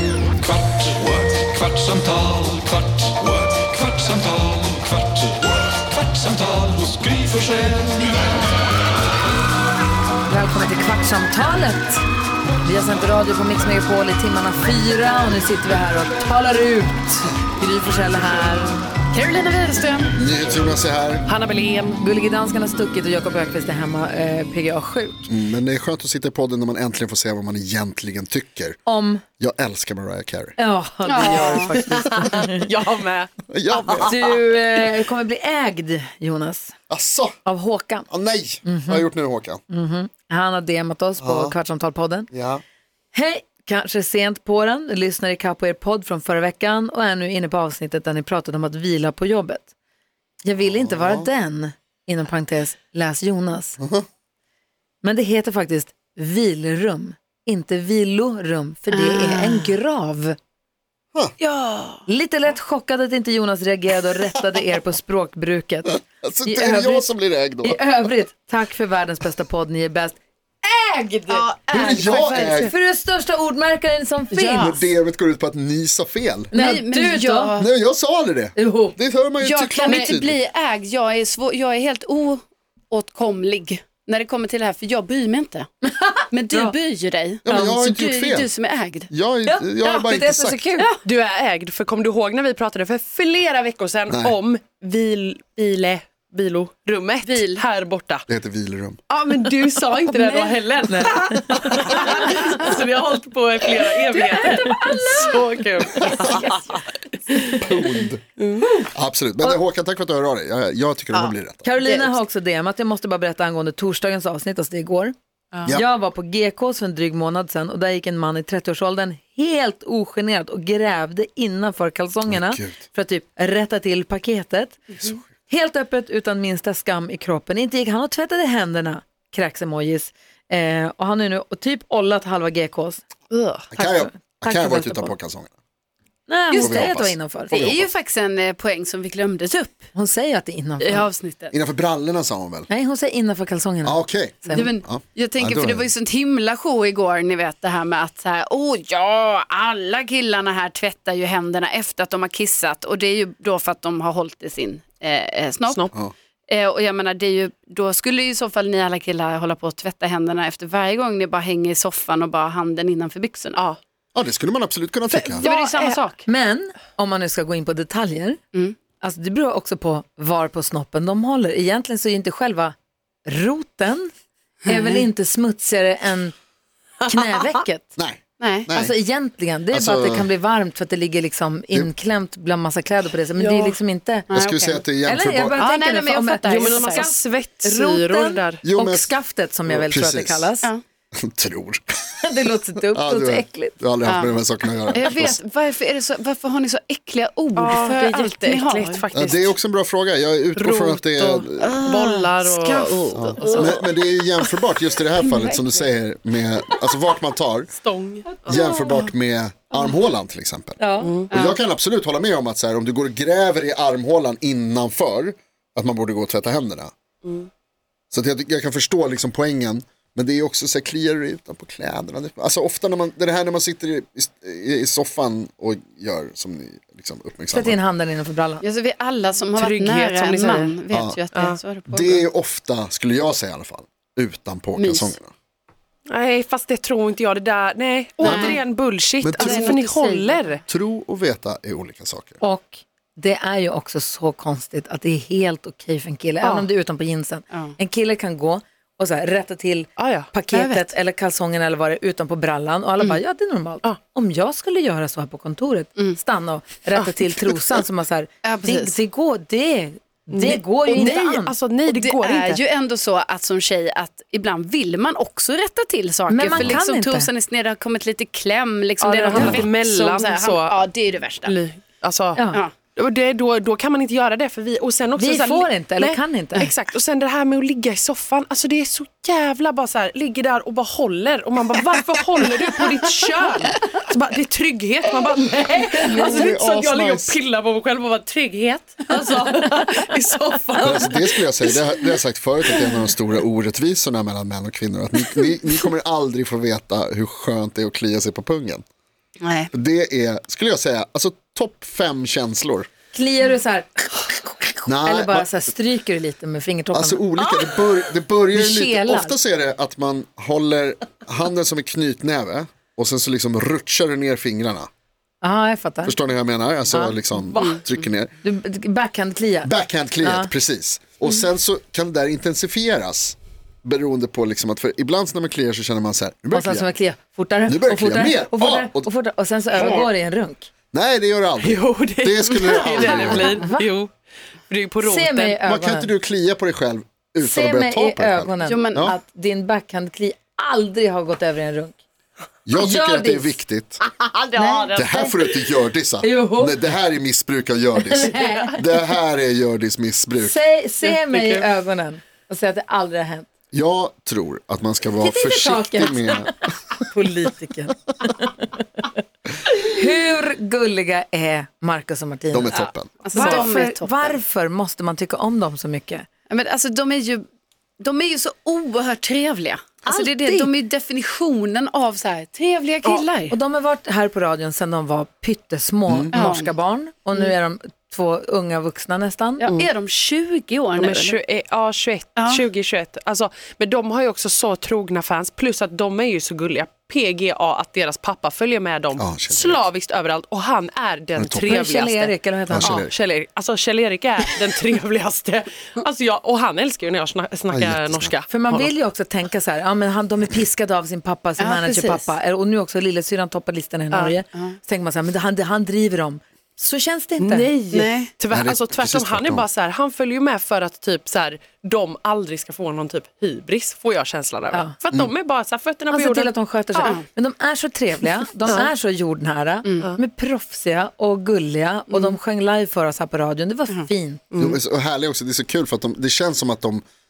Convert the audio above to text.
Kvart, what? kvartsamtal, kvart, what? kvartsamtal, kvart, what? kvartsamtal hos Gry Forssell med vänner. Välkommen till Kvartsamtalet. Vi har sänt radio på Mix Megapol i timmarna fyra och nu sitter vi här och talar ut. Gry Forssell är här. Carolina Widerström. NyhetsJonas är här. Hanna Belén. Gullige dansken har stuckit och Jakob Ökvist är hemma eh, PGA-sjuk. Mm, Men det är skönt att sitta i podden när man äntligen får säga vad man egentligen tycker. Om... Jag älskar Mariah Carey. Ja, det gör du faktiskt. Jag med. Jag med. Du eh, kommer bli ägd, Jonas, Asså, av Håkan. Åh, nej, vad har jag gjort nu Håkan? Mm. Han har DMat oss på Kvartsamtalpodden. Ja. Hej! Kanske sent på den, lyssnar i kapp på er podd från förra veckan och är nu inne på avsnittet där ni pratade om att vila på jobbet. Jag vill inte vara den, inom parentes, läs Jonas. Mhm. Men det heter faktiskt vilrum, inte vilorum, för det är Ah. en grav. Lite lätt chockad att inte Jonas reagerade och rättade er på språkbruket. Alltså, I det är jag övrigt- som blir ägd då. I övrigt, tack för världens bästa podd, ni är bäst. Ägd! Ja, Är ägd. jag ägd? För du är största ordmärkaren som finns. Ja. Men DMet går ut på att ni sa fel. Nej, men du då? jag, Nej, jag sa aldrig det. Jo. Det hör man ju jag tycklart kan och inte tydligt. bli ägd. Jag är, svår, jag är helt oåtkomlig när det kommer till det här, för jag bryr mig inte. Men du Bra. bryr ju dig. Ja, men jag har Så inte du gjort är fel. du som är ägd. Jag, är- jag har bara det är inte det som är så sagt. kul. Du är ägd, för kom du ihåg när vi pratade för flera veckor sedan Nej. om vil, vile, vilorummet här borta? Det heter vilrum. Ja, men du sa inte det då heller. så Alltså, vi har hållit på i flera evigheter. Så kul. Pund. Absolut, men Håkan tack för att du hör av dig. Jag, jag tycker att man blir rätt. Carolina Det- har också DMat, jag måste bara berätta angående torsdagens avsnitt, alltså det igår. Ja. Jag var på GKs för en dryg månad sedan och där gick en man i 30-årsåldern helt ogenerat och grävde innanför kalsongerna Åh, Gud. för att typ rätta till paketet. Helt öppet utan minsta skam i kroppen. Inte gick han och tvättade händerna, kräksemojis. Eh, och han är nu och typ ollat halva GKs. Han kan ju- för- han tack kan ju för ha varit bästa utan podd. på kalsongerna. Nej, hon Just det. säger att det var Hoppas. innanför. Får vi Det är ju hoppas. faktiskt en eh, poäng som vi glömde ta upp Hon säger att det är innanför. i avsnittet. Innanför brallorna sa hon väl? Nej, hon säger innanför kalsongerna. Ah, Okej. Nej, men, Ja. Jag Ja, tänker, då för det är var det. ju sånt himla show igår, ni vet det här med att så här, oh ja, alla killarna här tvättar ju händerna efter att de har kissat och det är ju då för att de har hållit i sin eh, eh, snopp. Snopp. Ja. Eh, och jag menar, det är ju, då skulle ju i så fall ni alla killar hålla på att tvätta händerna efter varje gång ni bara hänger i soffan och bara har handen innanför byxorna. Ja. Ja, det skulle man absolut kunna tycka. Det var ju samma sak. Men om man nu ska gå in på detaljer, Mm. alltså det beror också på var på snoppen de håller. Egentligen så är ju inte själva roten är väl inte smutsigare än knävecket. Nej. Nej. Nej. Alltså egentligen, det är Alltså- bara att det kan bli varmt för att det ligger liksom inklämt bland massa kläder på det sättet. Men det är liksom inte... jag skulle okej. säga att det är Eller jag bara jämförbart. Ja, tänker nu, nej, nej, men för jag om fattar. Jo, Men en men massa ska- svettsyror Roten där. Jo, men- och skaftet som jag väl tror att det Precis. kallas. Ja. Tror. Det låter så dumt Ja, och du, så har- äckligt. du har aldrig haft med de här sakerna att göra. Jag vet, varför, är det så, varför har ni så äckliga ord Ja, för det är allt ni har? jätteäckligt Ja, faktiskt. det är också en bra fråga. Jag utgår från att det är... bollar och... Ja. Men, men det är jämförbart just i det här fallet som du säger med, alltså vart man tar, Stång. jämförbart med armhålan till exempel. Och jag kan absolut hålla med om att så här, om du går och gräver i armhålan innanför, att man borde gå och tvätta händerna. Så att jag, jag kan förstå liksom poängen, men det är också så här, kliar du utanpå kläderna? Det- Alltså ofta när man, det är det här när man sitter i, i, i soffan och gör som ni liksom Sätt in uppmärksammar. handen innanför brallan. Alltså, vi alla som har varit Trygghet, nära som ni en säger. man vet ju att det är så det pågår. Det är ofta, skulle jag säga i alla fall, utanpå Mys. kalsongerna. Nej, fast det tror inte jag. Det där, nej. Återigen bullshit. Men alltså, tror- för ni håller. Tro och veta är olika saker. Och det är ju också så konstigt att det är helt okej för en kille, även om det är utanpå jeansen. Ja. En kille kan gå och så här, rätta till Ja, Mm. ja. Jag vet. paketet eller kalsongen eller vad det är utanpå brallan och alla bara, ja det är normalt. Om jag skulle göra så här på kontoret, Mm. stanna och rätta till trosan som man så här, Ja, det, precis. det går, det, det går ju Och inte nej, an. alltså nej, det, det går är inte. ju ändå så att som tjej att ibland vill man också rätta till saker. Men man för kan liksom inte. trosan är sned, det har kommit lite kläm, liksom, Ja, det det har har kommit kommit emellan som här, så. Ja, det är det värsta. Ly- Alltså, Ja. Ja. Och det, då, då kan man inte göra det. För vi, och sen också Vi så här, får inte, eller kan inte. Exakt, och sen det här med att ligga i soffan. Alltså det är så jävla bara så här, ligger där och bara håller. Och man bara, varför håller du på ditt kön? Så bara, det är trygghet. Man bara, nej. Alltså, det är inte så att jag ligger och pillar på mig själv och bara, trygghet. Alltså, i soffan. Alltså, det skulle jag säga, det har, det har jag sagt förut, att det är en av de stora orättvisorna mellan män och kvinnor. Att ni, ni, ni kommer aldrig få veta hur skönt det är att klia sig på pungen. Nej. Det är, skulle jag säga, alltså topp fem känslor. Kliar du så här? Nej, eller bara man- så här, stryker du lite med fingertopparna? Alltså olika, det, bör, det börjar Blir ju lite, kelad. ofta så är det att man håller handen som en knytnäve och sen så liksom rutschar du ner fingrarna. Ja, jag fattar. Förstår ni vad jag menar? Alltså liksom trycker ner. Du backhandkliar. Backhandkliet, precis. Och sen så kan det där intensifieras. Beroende på liksom att, för ibland när man kliar så känner man så här, nu börjar Och sen jag så klia. man kliar fortare Nu börjar och fortare, jag klia mer. och fortare, Ah, och- och fortare och sen så övergår det i en runk. Nej det gör det aldrig. Jo, det, Det skulle du är det aldrig det göra. blir. Jo, för det är ju på roten. Se mig i Man kan inte ögonen. du klia på dig själv utan Se att mig börja ta i på dig själv. ögonen Jo, men Ja. att din backhandkli aldrig har gått över i en runk. Jag tycker Gör att det är diss. viktigt. aldrig har Det det. här får du inte gördissa. Jo. Nej, det här är missbruk av gördis. Det här är gördis missbruk. Se, se mig i ögonen och säg att det aldrig har hänt. Jag tror att man ska vara Titta in i försiktig taket. med... Politiker. Hur gulliga är Marcus och Martina? De är toppen. Alltså, de är Varför, toppen. varför måste man tycka om dem så mycket? Ja, Men alltså, de, är ju, de är ju så oerhört trevliga. Alltså, det är det, Alltid. de är ju definitionen av så här, trevliga killar. Och de har varit här på radion sedan de var pyttesmå Mm. norska barn och Mm. nu är de två unga vuxna nästan. ja, Är de 20 år nu? De är 20, ja, 21, 20, 21. Alltså, men de har ju också så trogna fans, plus att de är ju så gulliga. PGA, att deras pappa följer med dem Ja, Kjell-Erik. slaviskt överallt och han är den toppen. trevligaste. Kjell-Erik, eller vad heter han? Ja, Ja, Kjell-Erik. Kjell-Erik. Alltså Kjell-Erik är den trevligaste. Alltså jag, och han älskar ju när jag sna- Ja, snackar jättesnäll. norska. För man vill ju också tänka så här, ja, men han, de är piskade av sin pappa, sin Ja, managerpappa precis. och nu också lillasyrran toppar listan i Norge. Så tänker man så här, men det- han, det- han driver dem. Så känns det inte. Nej, Nej. Tyvärr, Nej, det är alltså, tvärtom. precis Han är tvärtom. bara så här, han följer ju med för att typ så här, de aldrig ska få någon typ hybris, får jag känslan över. Ja. För att Mm. de är bara så här, fötterna på Han ser jorden. till att de sköter sig. Mm. Ja. Men de är så trevliga, de är så jordnära, Mm. de är proffsiga och gulliga och de sjöng live för oss här på radion. Det var Mm. fint. De är så härliga också, det är så kul för att de, det känns som att de,